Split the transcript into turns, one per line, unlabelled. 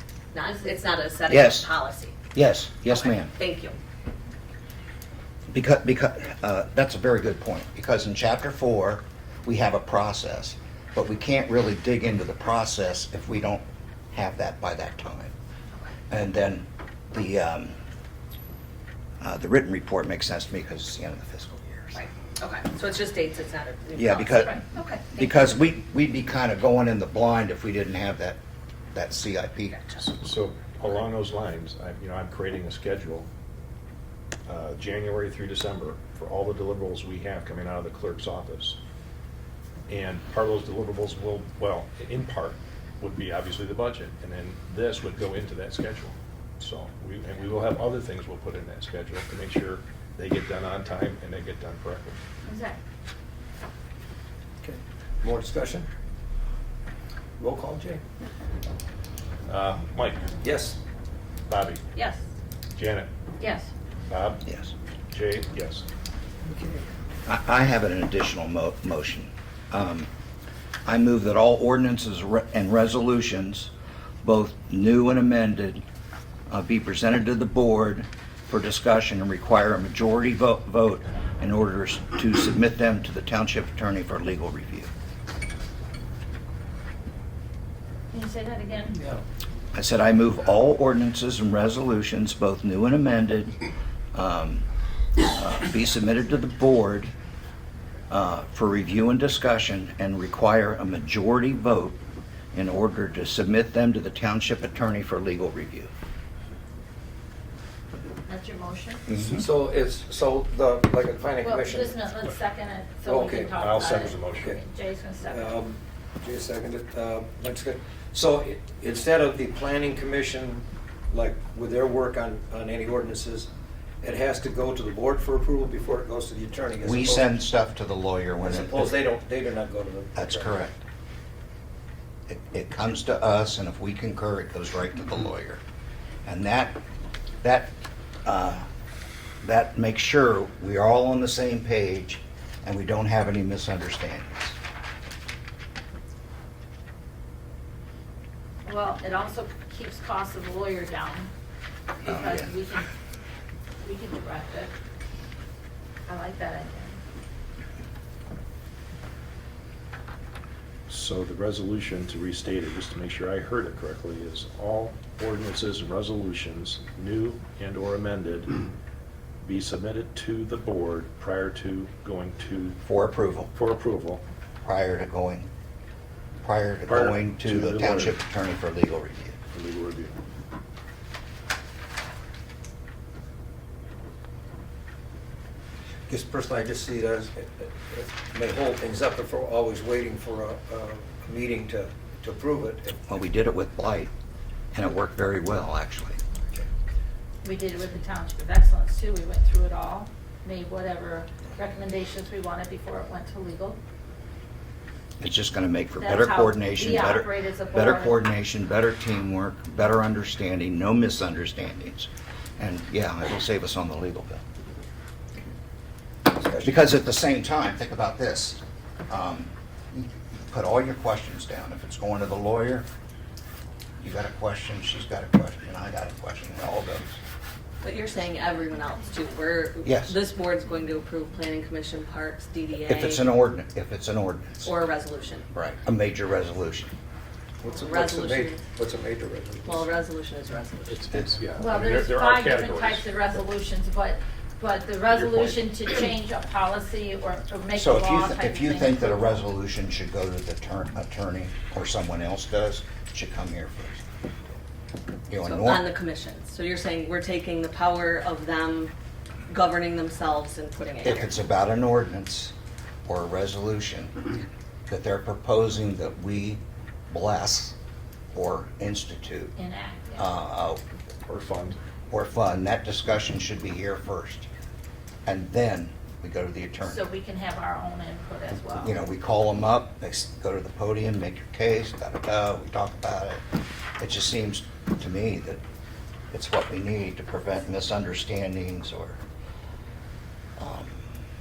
Not, it's not a setting of
Yes.
policy?
Yes, yes,
Okay,
ma'am.
Thank you.
Because, because, uh, that's a very good point, because in chapter four, we have a process, but we can't really dig into the process if we don't have that by that time. And then the, um, uh, the written report makes sense to me because it's the end of the fiscal year.
Right, okay, so it's just dates, it's not a new policy?
Yeah, because,
Right, okay. thank you.
because we, we'd be kind of going in the blind if we didn't have that, that CIP.
Gotcha.
So along those lines, I, you know, I'm creating a schedule, uh, January through December, for all the deliverables we have coming out of the clerk's office. And part of those deliverables will, well, in part, would be obviously the budget, and then this would go into that schedule. So, we, and we will have other things we'll put in that schedule to make sure they get done on time and they get done correctly.
Okay.
Okay. More discussion? Roll call, Jay?
Uh, Mike,
Yes.
Bobby,
Yes,
Janet,
yes.
Bob,
Yes.
Jay, yes.
I I have an additional mo- motion. Um, I move that all ordinances re- and resolutions, both new and amended, uh, be presented to the board for discussion and require a majority vo- vote in order s- to submit them to the township attorney for legal review.
Can you say that again?
Yeah.
I said I move all ordinances and resolutions, both new and amended, um, uh, be submitted to the board uh, for review and discussion and require a majority vote in order to submit them to the township attorney for legal review.
That's your motion?
Mm-hmm.
So it's, so the, like a planning
Well, just
commission?
a minute, let's second it, so we can
Okay.
talk about it.
I'll second the motion.
Okay.
Jay's gonna second.
Um, Jay seconded, uh, that's good. So i- instead of the planning commission, like with their work on, on any ordinances, it has to go to the board for approval before it goes to the attorney? as
We
opposed-
send stuff to the lawyer when it...
I suppose they don't, they do not go to the.
That's
attorney.
correct. It, it comes to us, and if we concur, it goes right to the lawyer. And that, that, uh, that makes sure we are all on the same page and we don't have any misunderstandings.
Well, it also keeps costs of lawyer down, because
Oh,
yeah.
we can, we can direct it. I like that idea.
So the resolution, to restate it, just to make sure I heard it correctly, is all ordinances and resolutions, new and/or amended, be submitted to the board prior to going to,
For approval,
for approval.
prior to going, prior to
Prior
going to
to the
the
lawyer.
township attorney for legal review.
for legal review.
Just personally, I just see it as, it- it- it may hold things up if we're always waiting for a, a meeting to, to approve it.
Well, we did it with blight and it worked very well, actually.
We did it with the Township of Excellence too, we went through it all, made whatever recommendations we wanted before it went to legal.
It's just gonna make for
That's
better
how
coordination,
we
better,
operate as a
better
board.
coordination, better teamwork, better understanding, no misunderstandings. And yeah, it'll save us on the legal bill. Because at the same time, think about this. um, you Put all your questions down. If it's going to the lawyer, you got a question, she's got a question, I got a question, it all goes.
But you're saying everyone else too, we're.
Yes.
This board's going to approve planning commission, parks, DDA.
If it's an ordinance, if it's an ordinance.
Or a resolution.
Right, a major resolution.
What's a, what's a major,
Resolution.
what's a major resolution?
Well, a resolution is a resolution.
It's, it's, yeah. I
Well,
mean, there-
there's
there are
five different
categories.
types of resolutions, but, but the
point.
resolution to change a policy or or make a
So
law
if
type
you,
of
th-
thing.
if you think that a resolution should go to the turn, attorney, or someone else does, it should come here first. You know,
So
nor-
On the commission, so you're saying we're taking the power of them governing themselves and putting it
if
here.
it's about an ordinance or a resolution that they're proposing that we bless or institute,
Enact, yeah.
uh, uh,
Or fund.
or fund, that discussion should be here first. And then we go to the
so
attorney.
we can have our own input as well.
You know, we call them up, they s- go to the podium, make your case, da-da-da, we talk about it. It just seems to me that it's what we need to prevent misunderstandings or, um,